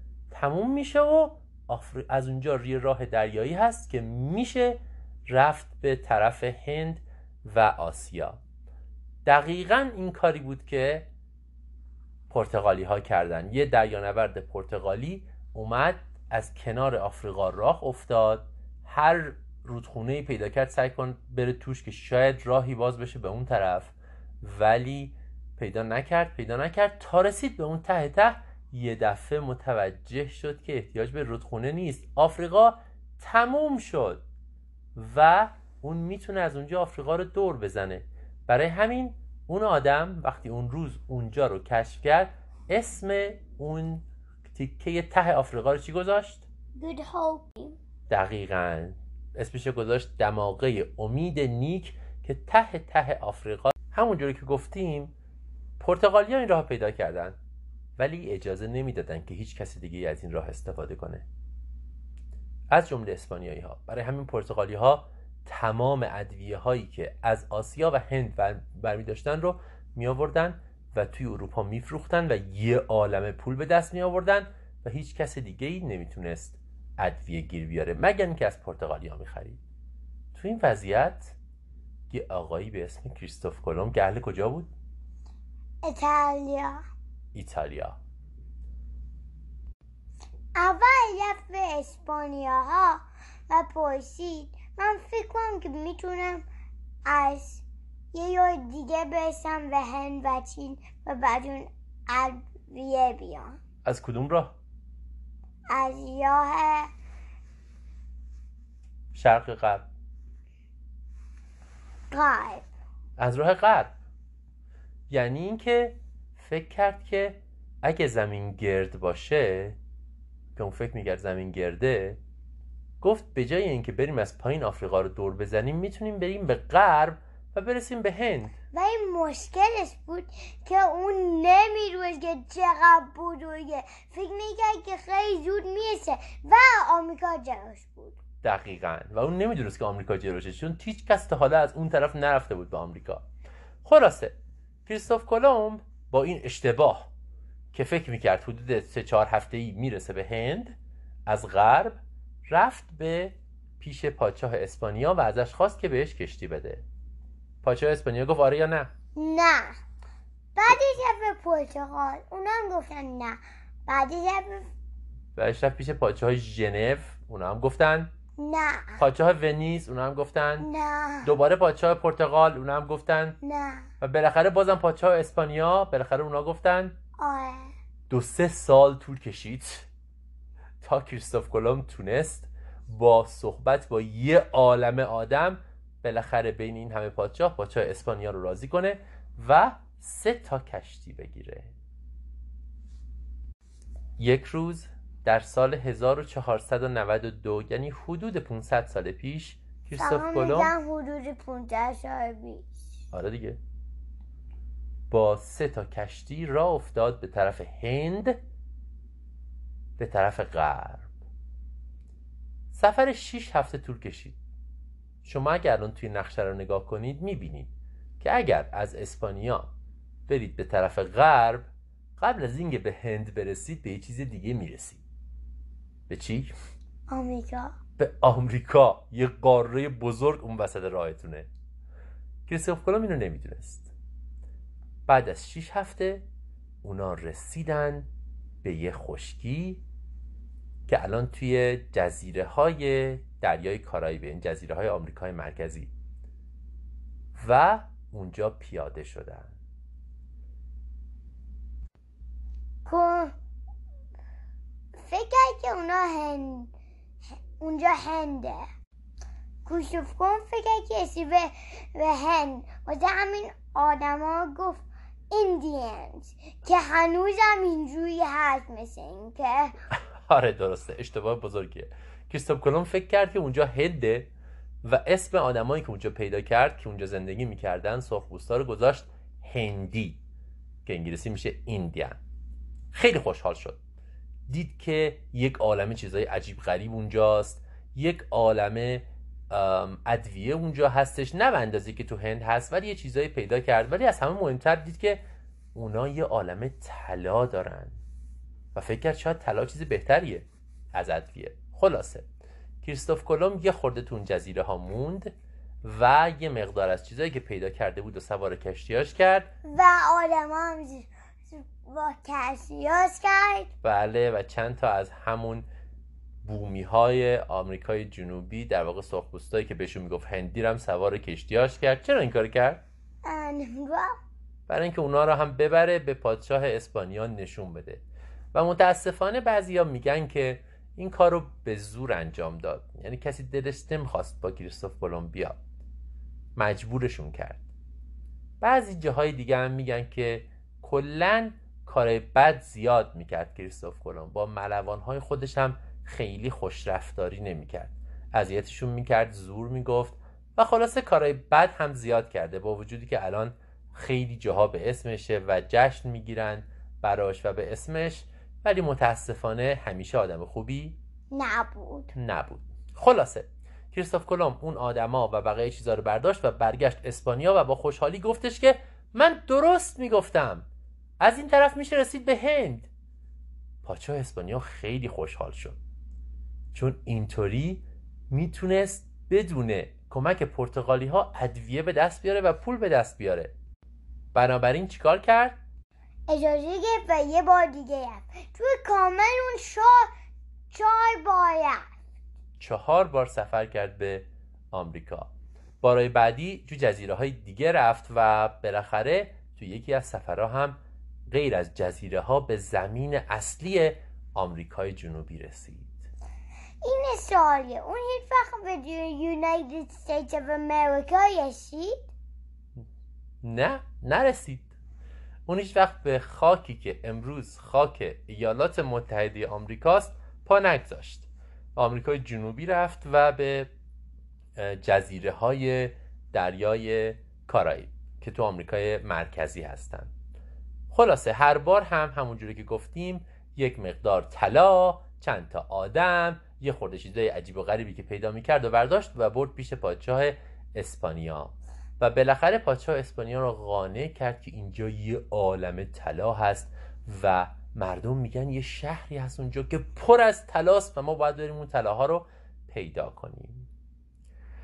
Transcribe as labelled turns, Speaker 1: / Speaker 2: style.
Speaker 1: تموم میشه و آفری... از اونجا یه راه دریایی هست که میشه رفت به طرف هند و آسیا. دقیقا این کاری بود که پرتغالی ها کردن. یه دریانورد پرتغالی اومد از کنار آفریقا راه افتاد. هر رودخونه پیدا کرد سعی کن بره توش که شاید راهی باز بشه به اون طرف. ولی پیدا نکرد پیدا نکرد. تا رسید به اون ته ته یه دفعه متوجه شد که احتیاج به رودخونه نیست. آفریقا تموم شد و اون می‌تونه از اونجا آفریقا رو دور بزنه. برای همین اون آدم وقتی اون روز اونجا رو کشف کرد اسم اون تیکه ته آفریقا رو چی گذاشت؟
Speaker 2: Good hope.
Speaker 1: دقیقا. اسمش گذاشت دماغه امید نیک که ته ته آفریقا. همونجوری که گفتیم پرتغالیا این راه پیدا کردن ولی اجازه نمی‌دادن که هیچ کسی دیگه از این راه استفاده کنه. از جمله اسپانیایی ها برای همین پرتغالی ها تمام ادویه هایی که از آسیا و هند برمی داشتن رو می آوردن و توی اروپا میفروختن و یه عالم پول به دست می آوردن و هیچ کس دیگه ای نمی‌تونست ادویه گیر بیاره مگر اینکه از پرتغالیا می خرید تو این وضعیت یه آقایی به اسم کریستوف کلم گهل کجا بود؟
Speaker 2: ایتالیا
Speaker 1: ایتالیا
Speaker 2: اول رفت به اسپانیا ها و پرسید من فکر کنم که می‌تونم از یه یای دیگه برسم به هند و چین و بعد اون ادویه بیام
Speaker 1: از کدوم راه؟
Speaker 2: از راه
Speaker 1: شرق غرب.
Speaker 2: غرب.
Speaker 1: از راه غرب. یعنی اینکه فکر کرد که اگه زمین گرد باشه که اون فکر می‌کرد زمین گرده گفت به جای اینکه بریم از پایین آفریقا رو دور بزنیم می‌تونیم بریم به غرب و برسیم به هند.
Speaker 2: و این مشکلش بود که اون نمی‌دونست که چقدر بزرگه. فکر می‌کرد که خیلی زود می‌رسه و آمریکا جلوش بود.
Speaker 1: دقیقا. و اون نمی‌دونست که آمریکا جلوشه چون هیچ کس تا حالا از اون طرف نرفته بود به آمریکا. خلاصه کریستوف کلمب با این اشتباه که فکر می‌کرد حدود سه چهار هفته ای می‌رسه به هند از غرب رفت به پیش پادشاه اسپانیا و ازش خواست که بهش کشتی بده. پادشاه اسپانیا گفت آره یا نه؟
Speaker 2: نه. بعدش رفت پرتغال اونم گفتن نه. بعدش رفت
Speaker 1: بعدش رفت پیش پادشاه ژنو اونا هم گفتن.
Speaker 2: نه.
Speaker 1: پادشاه ونیز اونا هم گفتن.
Speaker 2: نه.
Speaker 1: دوباره پادشاه پرتغال اونا هم گفتن.
Speaker 2: نه.
Speaker 1: و بالاخره بازم پادشاه اسپانیا بالاخره اونا گفتن.
Speaker 2: آره.
Speaker 1: دو سه سال طول کشید تا کریستوف کلم تونست با صحبت با یه عالم آدم بالاخره بین این همه پادشاه پادشاه اسپانیا رو راضی کنه و سه تا کشتی بگیره. یک روز در سال 1492 یعنی حدود 500 سال پیش کریستوف
Speaker 2: تمام
Speaker 1: کلم
Speaker 2: میگن حدود 15 سال پیش.
Speaker 1: آره دیگه. با سه تا کشتی راه افتاد به طرف هند به طرف غرب. سفر 6 هفته طول کشید. شما اگر الان توی نقشه رو نگاه کنید می‌بینید که اگر از اسپانیا برید به طرف غرب قبل از اینکه به هند برسید به یه چیز دیگه می‌رسید. به چی؟
Speaker 2: آمریکا.
Speaker 1: به آمریکا. یه قاره بزرگ اون وسط راهتونه. کریستوف کلم اینو نمی‌دونست. بعد از 6 هفته اونا رسیدن به یه خشکی که الان توی جزیره های دریای کارائیبه این جزیره های آمریکای مرکزی. و اونجا پیاده شدن.
Speaker 2: کو فکر که اونا هند اونجا هنده. کوشف کن فکر اسی به, به هند واسه همین آدما گفت ایندیانز که هنوزم اینجوری هست مثل این که
Speaker 1: آره درسته. اشتباه بزرگیه. کریستوف کلم فکر کرد که اونجا هده و اسم آدمایی که اونجا پیدا کرد که اونجا زندگی می‌کردن سرخپوستا رو گذاشت هندی که انگلیسی میشه ایندیان خیلی خوشحال شد. دید که یک عالمه چیزای عجیب غریب اونجاست. یک عالمه ادویه اونجا هستش. نه اندازه که تو هند هست ولی یه چیزایی پیدا کرد. ولی از همه مهمتر دید که اونا یه عالمه طلا دارن. و فکر کرد شاید طلا چیز بهتریه. از ادویه. خلاصه. کریستوف کلم یه خورده تو اون جزیره ها موند و یه مقدار از چیزایی که پیدا کرده بود و سوار کشتیاش کرد.
Speaker 2: و آدم هم با کشتیاش کرد.
Speaker 1: بله و چند تا از همون بومی های آمریکای جنوبی در واقع سرخپوستایی که بهشون می‌گفت هندی هم سوار کشتیاش کرد. چرا این کار کرد؟ برای اینکه اونا رو هم ببره به پادشاه اسپانیا نشون بده. و متاسفانه بعضیا میگن که این کار رو به زور انجام داد. یعنی کسی دلش نمی‌خواست با کریستوف کلم بیاد مجبورشون کرد. بعضی جاهای دیگه هم میگن که کلا کار بد زیاد می‌کرد کریستوف کلم با ملوانهای خودش هم خیلی خوشرفتاری نمی‌کرد. اذیتشون می‌کرد زور می‌گفت و خلاصه کارهای بد هم زیاد کرده با وجودی که الان خیلی جاها به اسمشه و جشن می‌گیرن براش و به اسمش ولی متاسفانه همیشه آدم خوبی
Speaker 2: نبود.
Speaker 1: نبود. خلاصه. کریستوف کلم اون آدما و بقیه چیزا رو برداشت و برگشت اسپانیا و با خوشحالی گفتش که من درست می‌گفتم. از این طرف میشه رسید به هند. پاچا اسپانیا خیلی خوشحال شد. چون اینطوری می‌تونست بدون کمک پرتغالی ها ادویه به دست بیاره و پول به دست بیاره. بنابراین چیکار کرد؟
Speaker 2: اجازه گرفت و یه بار دیگه رفت توی کامل اون شاه چهار بار رفت
Speaker 1: چهار بار سفر کرد به آمریکا. بارای بعدی تو جزیره های دیگه رفت و بالاخره تو یکی از سفرها هم غیر از جزیره ها به زمین اصلی آمریکای جنوبی رسید.
Speaker 2: این سوالیه. اون هیچ وقت به یونایتد استیتس اف امریکا رسید؟
Speaker 1: نه نرسید. اون هیچ وقت به خاکی که امروز خاک ایالات متحده آمریکاست پا نگذاشت. آمریکای جنوبی رفت و به جزیره های دریای کارائیب که تو آمریکای مرکزی هستن. خلاصه هر بار هم همونجوری که گفتیم یک مقدار طلا چند تا آدم یه خورده چیزای عجیب و غریبی که پیدا می‌کرد و برداشت و برد پیش پادشاه اسپانیا. و بالاخره پادشاه اسپانیا رو قانع کرد که اینجا یه عالم طلا هست و مردم میگن یه شهری هست اونجا که پر از طلاست و ما باید بریم اون طلاها رو پیدا کنیم.